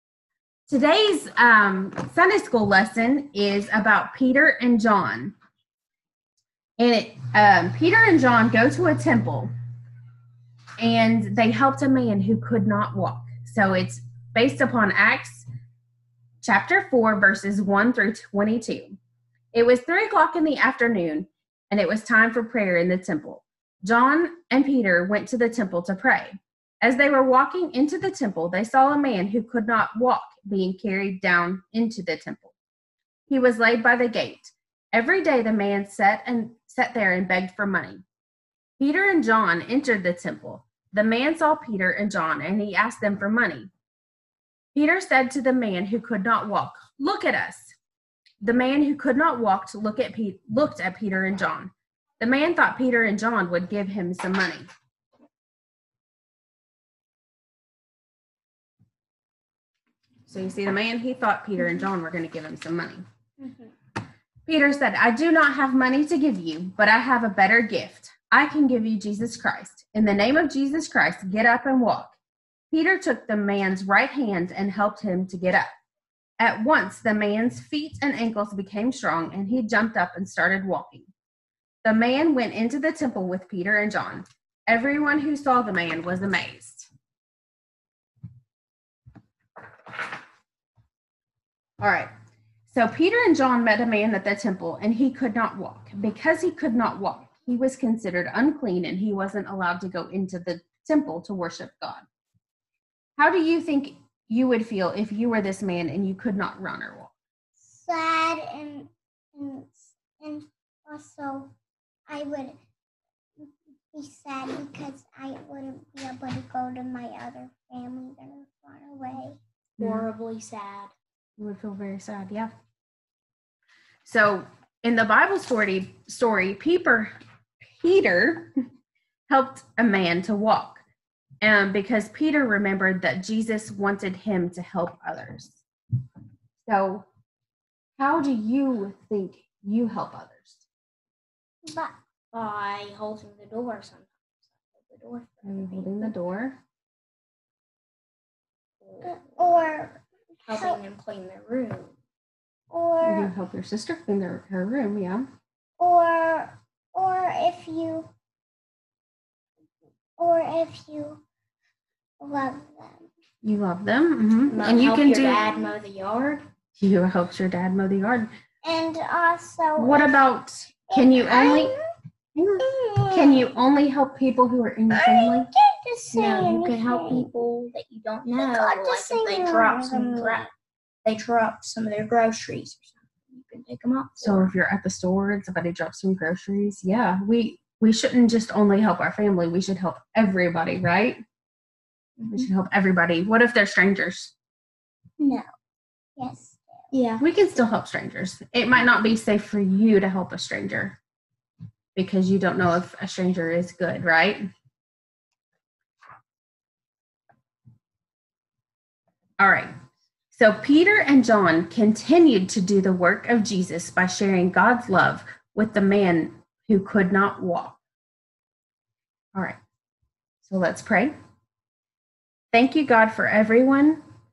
Today's um, Sunday school lesson is about Peter and John. And it, um, Peter and John go to a temple and they helped a man who could not walk. So it's based upon Acts chapter 4, verses 1 through 22. It was 3 o'clock in the afternoon and it was time for prayer in the temple. John and Peter went to the temple to pray. As they were walking into the temple, they saw a man who could not walk being carried down into the temple. He was laid by the gate. Every day the man sat and sat there and begged for money. Peter and John entered the temple. The man saw Peter and John and he asked them for money. Peter said to the man who could not walk, "Look at us." The man who could not walk looked at Peter and John. The man thought Peter and John would give him some money. So you see, the man, he thought Peter and John were going to give him some money. Mm-hmm. Peter said, I do not have money to give you, but I have a better gift. I can give you Jesus Christ. In the name of Jesus Christ, get up and walk. Peter took the man's right hand and helped him to get up. At once, the man's feet and ankles became strong, and he jumped up and started walking. The man went into the temple with Peter and John. Everyone who saw the man was amazed. All right. So Peter and John met a man at the temple, and he could not walk. Because he could not walk, he was considered unclean and he wasn't allowed to go into the temple to worship God. How do you think you would feel if you were this man and you could not run or walk? Sad and and, and also I would be sad because I wouldn't be able to go to my other family that are far away. Horribly sad. You would feel very sad, yeah. So in the Bible story, story Peter, Peter helped a man to walk. And um, because Peter remembered that Jesus wanted him to help others. So, how do you think you help others? But by holding the door sometimes. The door. Holding the door? Or helping help. them clean their room. Or you help your sister clean their, her room, yeah. Or or if you or if you love them. You love them, mm-hmm. and you can your do. Dad mow the yard. You help your dad mow the yard. And also. What about? Can you only? Can you only help people who are in your family? No, you can help people that you don't know. Like if they drop some they drop some of their groceries or something, you can pick them up. So if you're at the store and somebody drops some groceries, yeah, we we shouldn't just only help our family. We should help everybody, right? Mm-hmm. We should help everybody. What if they're strangers? No. Yes. Yeah. We can still help strangers. It might not be safe for you to help a stranger because you don't know if a stranger is good, right? All right. So Peter and John continued to do the work of Jesus by sharing God's love with the man who could not walk. All right. So let's pray. Thank you, God, for everyone